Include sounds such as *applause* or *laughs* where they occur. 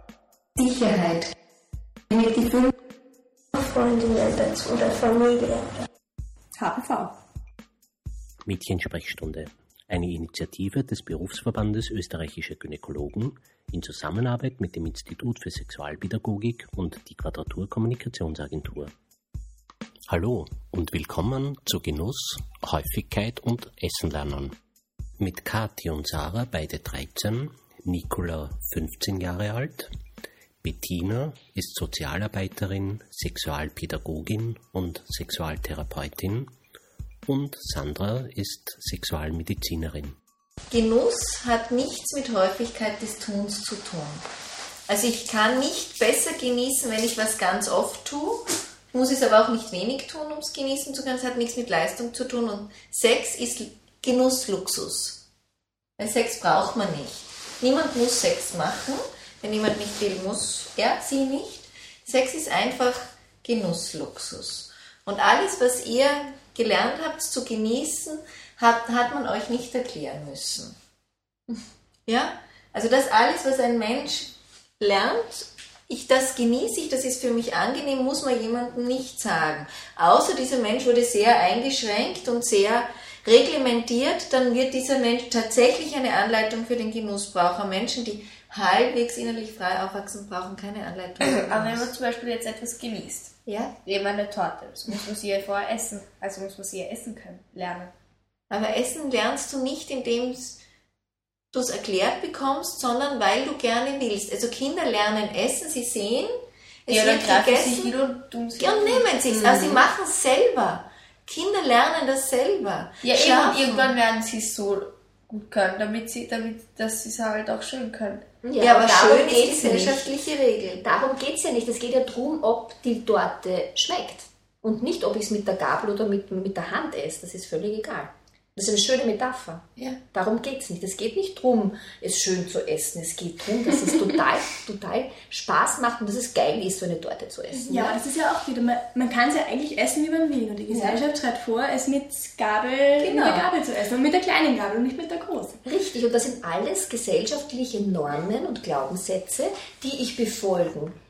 Sicherheit. Mit die fünf Freundinnen dazu oder Familie. HPV. Mädchensprechstunde. Eine Initiative des Berufsverbandes österreichischer Gynäkologen in Zusammenarbeit mit dem Institut für Sexualpädagogik und die Quadratur Kommunikationsagentur. Hallo und willkommen zu Genuss, Häufigkeit und Essen lernen. Mit Kathi und Sarah, beide 13, Nicola 15 Jahre alt, Bettina ist Sozialarbeiterin, Sexualpädagogin und Sexualtherapeutin und Sandra ist Sexualmedizinerin. Genuss hat nichts mit Häufigkeit des Tuns zu tun. Also ich kann nicht besser genießen, wenn ich was ganz oft tue, muss es aber auch nicht wenig tun, um es genießen zu können. Es hat nichts mit Leistung zu tun und Sex ist Genussluxus. Weil Sex braucht man nicht. Niemand muss Sex machen. Wenn jemand nicht will, muss er, sie nicht. Sex ist einfach Genussluxus. Und alles, was ihr gelernt habt zu genießen, hat, hat man euch nicht erklären müssen. *laughs* Ja? Also das alles, was ein Mensch lernt, ich das genieße ich, das ist für mich angenehm, muss man jemandem nicht sagen. Außer dieser Mensch wurde sehr eingeschränkt und sehr reglementiert, dann wird dieser Mensch tatsächlich eine Anleitung für den Genuss brauchen. Menschen, die halbwegs innerlich frei aufwachsen, brauchen keine Anleitung. Aber wenn man zum Beispiel jetzt etwas genießt, ja? eben eine Torte, das muss man sie ja vorher essen, also muss man sie ja essen können, lernen. Aber Essen lernst du nicht, indem du es erklärt bekommst, sondern weil du gerne willst. Also Kinder lernen Essen, sie sehen, es ja, wird dann greifen gegessen. sie hin und tun sie. Ja, und nehmen sie es. Mhm. Also sie machen es selber. Kinder lernen das selber. Ja, eben, Schlafen. und irgendwann werden sie es so gut können, damit sie, damit, dass sie es halt auch schön können. Ja, aber darum schön ist geht's gesellschaftliche Regel. Darum geht es ja nicht. Es geht ja darum, ob die Torte schmeckt. Und nicht, ob ich es mit der Gabel oder mit, mit der Hand esse. Das ist völlig egal. Das ist eine schöne Metapher. Ja. Darum geht es nicht. Es geht nicht darum, es schön zu essen. Es geht darum, dass es total, *laughs* total Spaß macht und dass es geil ist, so eine Torte zu essen. Ja, das ist ja auch wieder, man, man kann es ja eigentlich essen, wie man will. Und die Gesellschaft schreibt vor, es mit Gabel, Genau. mit der Gabel zu essen. Und mit der kleinen Gabel und nicht mit der großen. Richtig, und das sind alles gesellschaftliche Normen und Glaubenssätze, die ich befolgen